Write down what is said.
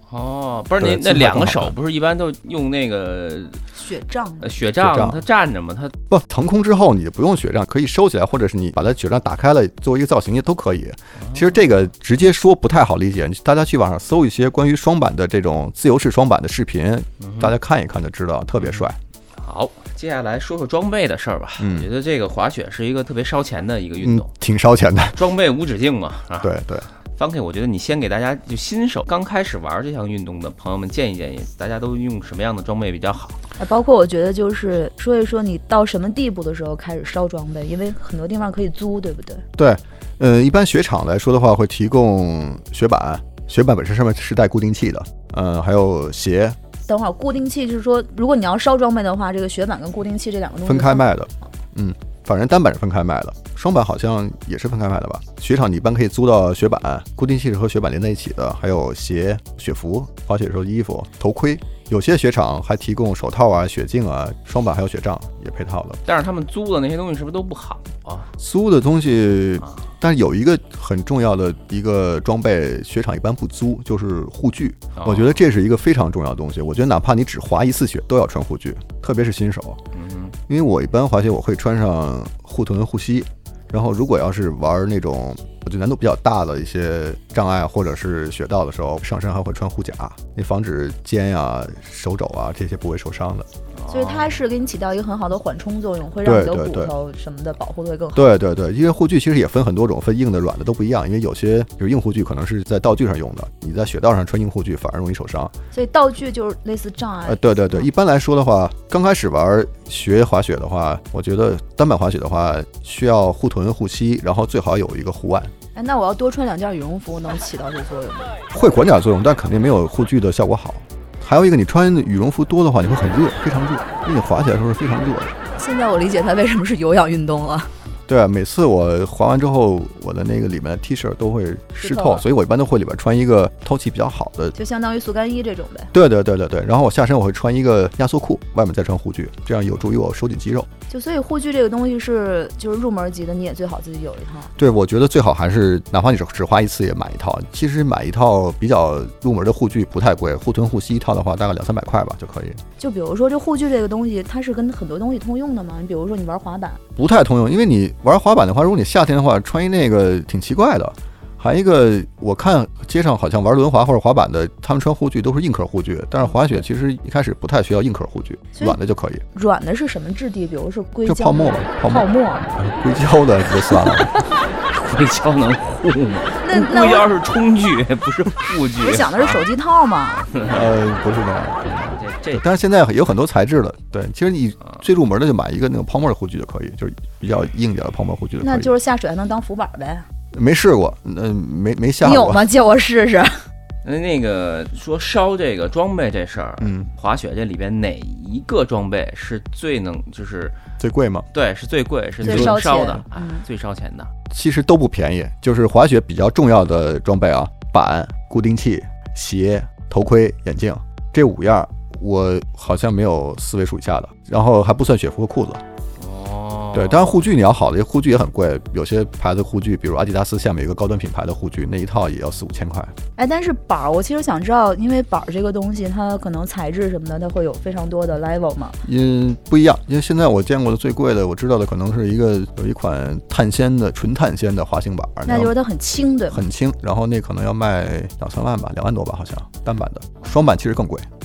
哦，不是你对那自拍两个更好手看不是一般都用那个雪仗呃雪杖，杖它站着嘛，它不腾空之后，你就不用雪杖，可以收起来，或者是你把它雪杖打开了，做一个造型也都可以。哦其实这个直接说不太好理解，大家去网上搜一些关于双板的这种自由式双板的视频，嗯大家看一看就知道，特别帅。好。接下来说说装备的事儿吧。嗯我觉得这个滑雪是一个特别烧钱的一个运嗯动，，挺烧 钱的。装备无止境嘛啊。对对， Funky，我觉得你先给大家就新手刚开始玩这项运动的朋友们建议建议，大家都用什么样的装备比较好？哎，包括我觉得就是说一说你到什么地步的时候开始烧装备，因为很多地方可以租，对不对？对，呃，一般雪场来说的话，会提供雪板，雪板本身上面是带固定器的，呃，还有鞋等会儿固定器就是说，如果你要烧装备的话，这个雪板跟固定器这两个东西分开卖的，嗯，反正单板是分开卖的，双板好像也是分开卖的吧？雪场你一般可以租到雪板，固定器是和雪板连在一起的，还有鞋、雪服、滑雪时候的衣服、头盔。有些雪场还提供手套啊、雪镜啊，双板还有雪杖也配套的。但是他们租的那些东西是不是都不好啊？租的东西啊，但是有一个很重要的一个装备，雪场一般不租，就是护具。哦我觉得这是一个非常重要的东西。我觉得哪怕你只滑一次雪，都要穿护具，特别是新手。嗯因为我一般滑雪我会穿上护臀、护膝，然后如果要是玩那种就难度比较大的一些障碍或者是雪道的时候，上身还会穿护甲，那防止肩呀、手肘啊这些部位受伤的。所以它是给你起到一个很好的缓冲作用，会让你的对对骨对头什么的保护的会更好。对对对，因为护具其实也分很多种，分硬的、软的都不一样。因为有些，比如硬护具可能是在道具上用的，你在雪道上穿硬护具反而容易受伤。所以道具就是类似障碍呃，，对对对，一般来说的话，刚开始玩学滑雪的话，我觉得单板滑雪的话需要护臀、护膝，然后最好有一个护腕，哎，那我要多穿两件羽绒服，能起到这作用吗？会管点作用，但肯定没有护具的效果好。还有一个，你穿羽绒服多的话，你会很热，非常热，因为你滑起来的时候是非常热的。现在我理解它为什么是有氧运动了。对，啊每次我滑完之后，我的那个里面的 T 恤都会湿湿透透，了所以我一般都会里边穿一个透气比较好的就相当于速干衣这种呗。对对对对对，然后我下身我会穿一个压缩裤，外面再穿护具，这样有助于我收紧肌肉。就所以护具这个东西是就是入门级的，你也最好自己有一套。对，我觉得最好还是哪怕你只只花一次也买一套。其实买一套比较入门的护具不太贵，护臀护膝一套的话大概两三百块吧就可以，就比如说这护具这个东西，它是跟很多东西通用的嘛。你比如说你玩滑板，不太通用。因为你玩滑板的话，如果你夏天的话穿一那个挺奇怪的。还一个，我看街上好像玩轮滑或者滑板的，他们穿护具都是硬壳护具，但是滑雪其实一开始不太需要硬壳护具， 所以软的就可以，软的是什么质地？比如是硅就胶、泡沫嘛，泡沫啊泡沫。硅胶的就算了。 硅胶嗯能护吗？那那硅胶我是 充具，不是 护具。我想的是手机套嘛。呃，不是这样的。啊，这这但是现在有很多材质了，对，其实你最入门的就买一个那个泡沫的护具就可以，就是比较硬一点的泡沫护具就可以。那就是下水还能当浮板呗。没试过，那、没没下你有过。吗？借我试试。那那个说烧这个装备这事儿，嗯，滑雪这里边哪一个装备是最能就是最贵吗？对是最贵是最能烧烧钱的啊嗯最烧钱的其实都不便宜，就是滑雪比较重要的装备啊，板、固定器、鞋、头盔、眼镜这五样，我好像没有四位数以下的，然后还不算雪服和裤子。哦对，当然护具你要好的，护具也很贵，有些牌子护具，比如阿迪达斯下面有一个高端品牌的护具，那一套也要四五千块。哎，但是板儿，我其实想知道，因为板儿这个东西，它可能材质什么的，它会有非常多的 level 嘛。因不一样，因为现在我见过的最贵的，我知道的可能是一个有一款碳纤的纯碳纤的滑行板，那就是它很轻，对然后吗？很轻，然后那可能要卖两三万吧，两万多吧，好像单板的，双板其实更贵。